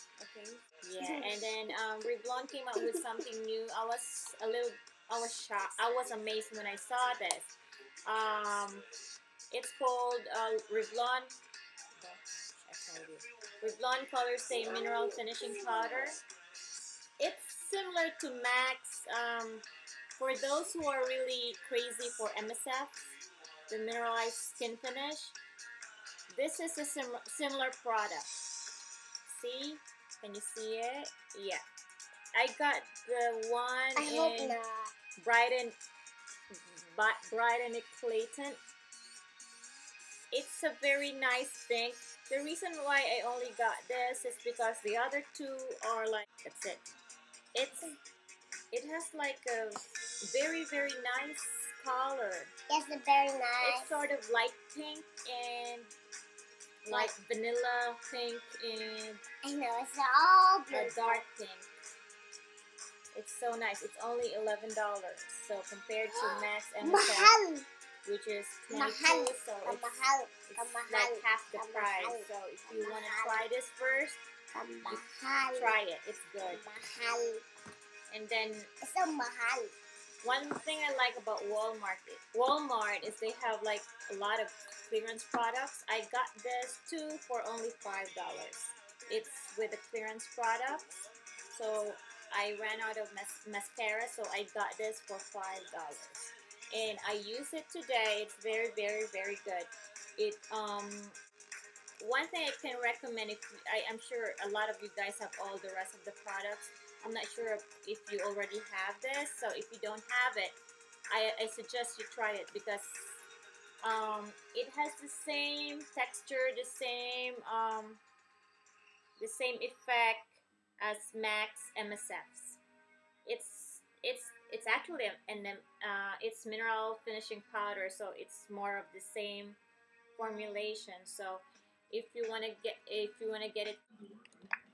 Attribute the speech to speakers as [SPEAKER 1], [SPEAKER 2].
[SPEAKER 1] okay. Yeah, and then um, Revlon came out with something new. I was a little, I was shocked. I was amazed when I saw this. Um, it's called uh, Revlon. Revlon Color Stay Mineral Finishing Powder. It's similar to MAC's. Um, for those who are really crazy for MSF, the mineralized skin finish, this is a sim similar product. See? Can you see it? Yeah. I got the one
[SPEAKER 2] I
[SPEAKER 1] in Brighten, Brighten Clayton. It's a very nice pink. The reason why I only got this is because the other two are like, that's it. It's it has like a very very nice color.
[SPEAKER 2] Yes, it's very nice.
[SPEAKER 1] It's sort of light pink and like vanilla pink and
[SPEAKER 2] I know it's all
[SPEAKER 1] blue. a dark pink. It's so nice. It's only eleven dollars. So compared to MAC's MSF, which is two, so it's, it's like half the price. So if you want to try this first, Try it. It's good.
[SPEAKER 2] Mahal.
[SPEAKER 1] And then
[SPEAKER 2] it's so mahal.
[SPEAKER 1] One thing I like about Walmart, Walmart is they have like a lot of clearance products. I got this too for only five dollars. It's with a clearance product, so I ran out of mas- mascara, so I got this for five dollars. And I use it today. It's very, very, very good. It um one thing I can recommend if I, am sure a lot of you guys have all the rest of the products. I'm not sure if you already have this. So if you don't have it, I, I suggest you try it because um, it has the same texture, the same um, the same effect as MAC's MSFs. It's it's it's actually an uh, it's mineral finishing powder, so it's more of the same formulation. So if you want to get if you want to get it